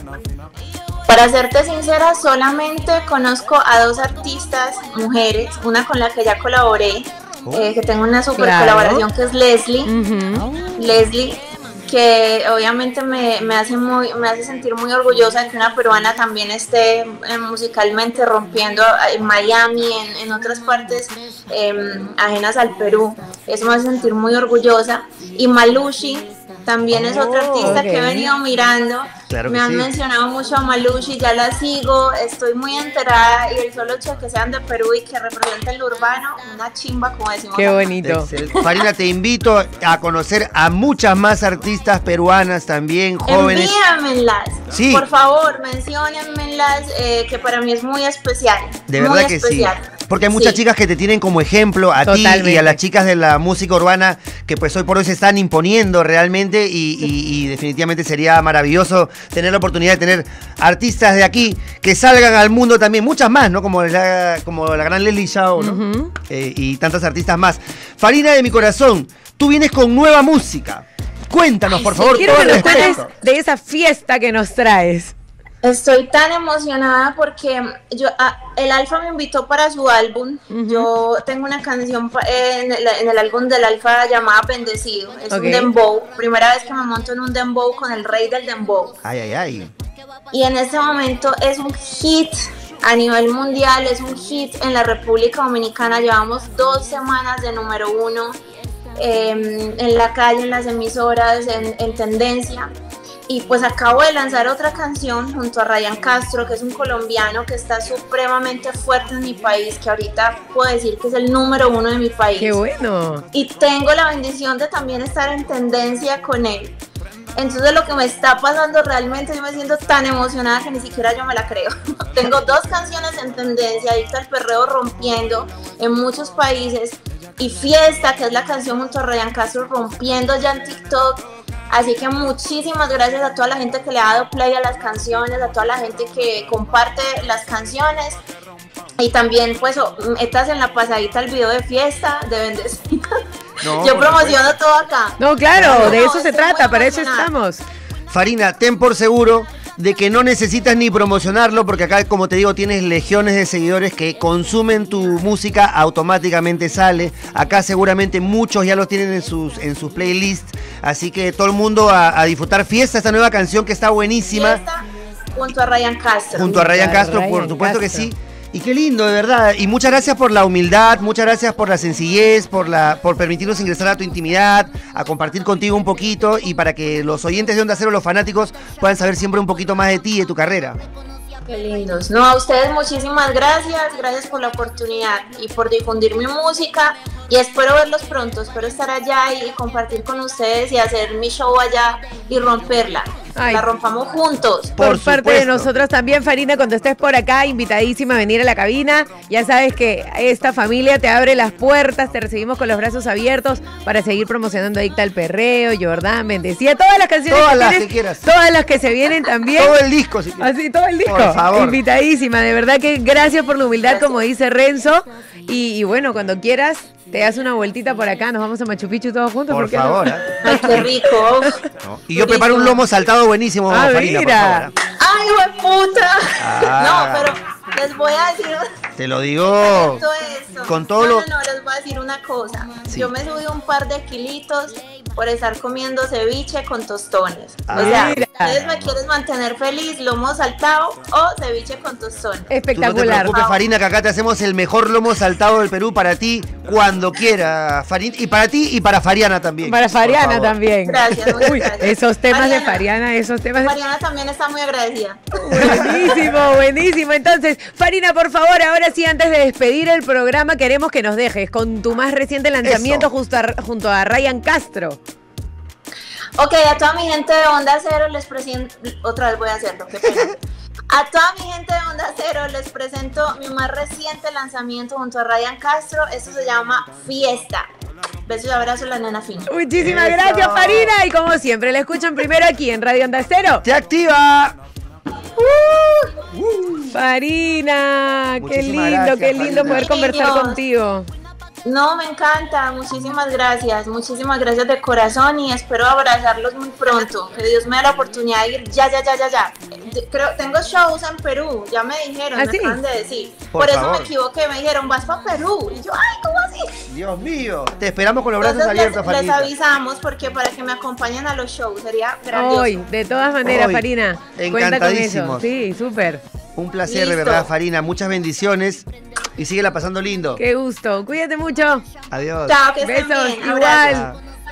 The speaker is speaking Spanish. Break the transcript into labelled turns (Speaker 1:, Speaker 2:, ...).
Speaker 1: Para serte sincera, solamente conozco a dos artistas mujeres, una con la que ya colaboré, oh. eh, que tengo una super colaboración que es Leslie. Leslie que obviamente me, hace muy, me hace sentir muy orgullosa de que una peruana también esté eh, musicalmente rompiendo en Miami, en, en otras partes em, ajenas al Perú. Eso me hace sentir muy orgullosa. Y Malushi, también es otra oh, artista que he venido mirando. Me han mencionado mucho a Malushi, ya la sigo, estoy muy enterada y el solo hecho de que sean de Perú y que representen lo urbano, una chimba como decimos.
Speaker 2: Qué bonito.
Speaker 3: Farina, te invito a conocer a muchas más artistas peruanas también, jóvenes.
Speaker 1: Envíamenlas. Sí. Por favor, menciónenmelas, eh, que para mí es muy especial.
Speaker 3: De verdad que sí. Porque hay muchas chicas que te tienen como ejemplo a ti y a las chicas de la música urbana que pues hoy por hoy se están imponiendo realmente y, definitivamente sería maravilloso tener la oportunidad de tener artistas de aquí que salgan al mundo también, muchas más, ¿no? Como la, como la gran Leslie Shaw, ¿no? Eh, y tantas artistas más. Farina de mi corazón, tú vienes con nueva música. Cuéntanos, por favor,
Speaker 2: quiero que nos de esa fiesta que nos traes.
Speaker 1: Estoy tan emocionada porque yo ah, el Alfa me invitó para su álbum. Yo tengo una canción pa- en el, en el álbum del Alfa llamada Bendecido. Es un dembow. Primera vez que me monto en un dembow con el rey del dembow.
Speaker 3: Ay, ay, ay.
Speaker 1: Y en este momento es un hit a nivel mundial, es un hit en la República Dominicana. Llevamos dos semanas de número uno eh, en la calle, en las emisoras, en, en tendencia. Y pues acabo de lanzar otra canción junto a Ryan Castro, que es un colombiano que está supremamente fuerte en mi país, que ahorita puedo decir que es el número uno de mi país
Speaker 2: Qué bueno.
Speaker 1: y tengo la bendición de también estar en tendencia con él. Entonces lo que me está pasando realmente, yo me siento tan emocionada que ni siquiera yo me la creo. tengo dos canciones en tendencia, Adicta al Perreo rompiendo en muchos países y Fiesta, que es la canción junto a Ryan Castro rompiendo ya en TikTok. Así que muchísimas gracias a toda la gente que le ha dado play a las canciones, a toda la gente que comparte las canciones. Y también, pues, o- metas en la pasadita el video de fiesta, de bendecida.
Speaker 3: No,
Speaker 1: Yo promociono todo acá.
Speaker 2: No, claro,
Speaker 1: No,
Speaker 2: de eso
Speaker 1: no,
Speaker 2: se trata, para eso estamos.
Speaker 3: Farina, ten por seguro de que no necesitas ni promocionarlo porque acá, como te digo, tienes legiones de seguidores que consumen tu música, automáticamente sale. Acá seguramente muchos ya los tienen en sus, en sus playlists. Así que todo el mundo a, a disfrutar fiesta, esta nueva canción que está buenísima.
Speaker 1: Fiesta junto a Ryan Castro.
Speaker 3: Junto a Ryan
Speaker 2: a
Speaker 3: Castro,
Speaker 2: Ryan
Speaker 3: por supuesto
Speaker 2: Castro.
Speaker 3: que sí. Y qué lindo, de verdad. Y muchas gracias por la humildad, muchas gracias por la sencillez, por, la, por permitirnos ingresar a tu intimidad, a compartir contigo un poquito y para que los oyentes de Onda Cero, los fanáticos, puedan saber siempre un poquito más de ti y de tu carrera.
Speaker 1: Qué lindos. No, a ustedes muchísimas gracias. Gracias por la oportunidad y por difundir mi música. Y espero verlos pronto. Espero estar allá y compartir con ustedes y hacer mi show allá y romperla.
Speaker 2: Ay.
Speaker 1: La rompamos juntos.
Speaker 2: Por,
Speaker 3: Por
Speaker 2: parte de nosotros también, Farina, cuando estés por acá, invitadísima a venir a la cabina. Ya sabes que esta familia te abre las puertas, te recibimos con los brazos abiertos para seguir promocionando Adicta al Perreo, Jordán, Bendecida, todas las canciones
Speaker 3: Todas
Speaker 2: que
Speaker 3: las
Speaker 2: tienes,
Speaker 3: que quieras.
Speaker 2: todas las que se vienen también.
Speaker 3: Todo el disco, si quieres.
Speaker 2: Así, todo el disco.
Speaker 3: Por favor.
Speaker 2: Invitadísima, de verdad que gracias por la humildad,
Speaker 1: Gracias.
Speaker 2: como dice Renzo. Y, y bueno, cuando quieras, te das una vueltita por acá, nos vamos a Machu Picchu todos juntos.
Speaker 3: Por
Speaker 2: qué no?
Speaker 3: favor. ¿eh?
Speaker 1: Ay, qué rico.
Speaker 3: No. Y yo preparo un lomo saltado buenísimo,
Speaker 2: Ah,
Speaker 3: Farina, por
Speaker 2: mira.
Speaker 3: favor.
Speaker 1: Ay, puta.
Speaker 3: Ah.
Speaker 1: No, pero les voy a decir.
Speaker 3: Te lo digo.
Speaker 1: Todo.
Speaker 3: Con todo
Speaker 1: no,
Speaker 3: lo-
Speaker 1: No, no, les voy a decir una cosa.
Speaker 3: Sí.
Speaker 1: Yo me subí un par de kilitos por estar comiendo ceviche con tostones.
Speaker 3: Ah.
Speaker 1: o sea,
Speaker 2: Mira.
Speaker 1: ustedes me quieren mantener feliz, lomo saltado o ceviche con tostones.
Speaker 3: Tú no te
Speaker 2: Espectacular.
Speaker 3: preocupes, Farina, que acá te hacemos el mejor lomo saltado del Perú para ti cuando quieras, Farina. Y para ti y para Fariana también.
Speaker 2: Para Fariana también.
Speaker 1: Gracias, muchas
Speaker 2: Uy,
Speaker 1: gracias.
Speaker 2: esos temas de. Fariana, esos temas de...
Speaker 1: Mariana también está muy agradecida.
Speaker 2: Buenísimo, buenísimo. Entonces, Farina, por favor, ahora sí, antes de despedir el programa, queremos que nos dejes con tu más reciente lanzamiento
Speaker 3: Eso.
Speaker 2: justo a- junto a Ryan Castro.
Speaker 1: Ok, a toda mi gente de Onda Cero les presento, otra vez voy a hacerlo, qué pena. A toda mi gente de Onda Cero les presento mi más reciente lanzamiento junto a Ryan Castro, esto se llama Fiesta. Besos y abrazos, la nena fina.
Speaker 2: Muchísimas
Speaker 3: Eso.
Speaker 2: gracias, Farina. Y como siempre, la escuchan primero aquí en Radio Onda Cero.
Speaker 3: ¡Te activa!
Speaker 2: Farina, qué lindo,
Speaker 3: gracias,
Speaker 2: qué lindo
Speaker 3: Farina.
Speaker 2: poder conversar
Speaker 1: Niños.
Speaker 2: contigo.
Speaker 1: No, me encanta, muchísimas gracias, muchísimas gracias de corazón y espero abrazarlos muy pronto, que Dios me dé la oportunidad de ir ya, ya, ya, ya, ya. Creo, tengo shows en Perú, ya me dijeron,
Speaker 2: ¿Ah,
Speaker 1: me
Speaker 2: sí?
Speaker 1: acaban de decir.
Speaker 3: Por
Speaker 1: Por, eso
Speaker 3: favor.
Speaker 1: me equivoqué, me dijeron, vas para Perú. Y yo, ay, ¿cómo así?
Speaker 3: Dios mío. Te esperamos con los brazos
Speaker 1: Entonces
Speaker 3: abiertos,
Speaker 1: les, les avisamos porque para que me acompañen a los shows sería grandioso.
Speaker 2: Hoy, de todas maneras,
Speaker 3: Hoy.
Speaker 2: Farina. Cuenta con eso. Sí, súper.
Speaker 3: Un placer, de verdad, Farina. Muchas bendiciones. Y síguela pasando lindo.
Speaker 2: Qué gusto. Cuídate mucho.
Speaker 3: Adiós.
Speaker 1: Chao, que
Speaker 2: Besos,
Speaker 1: bien.
Speaker 2: igual.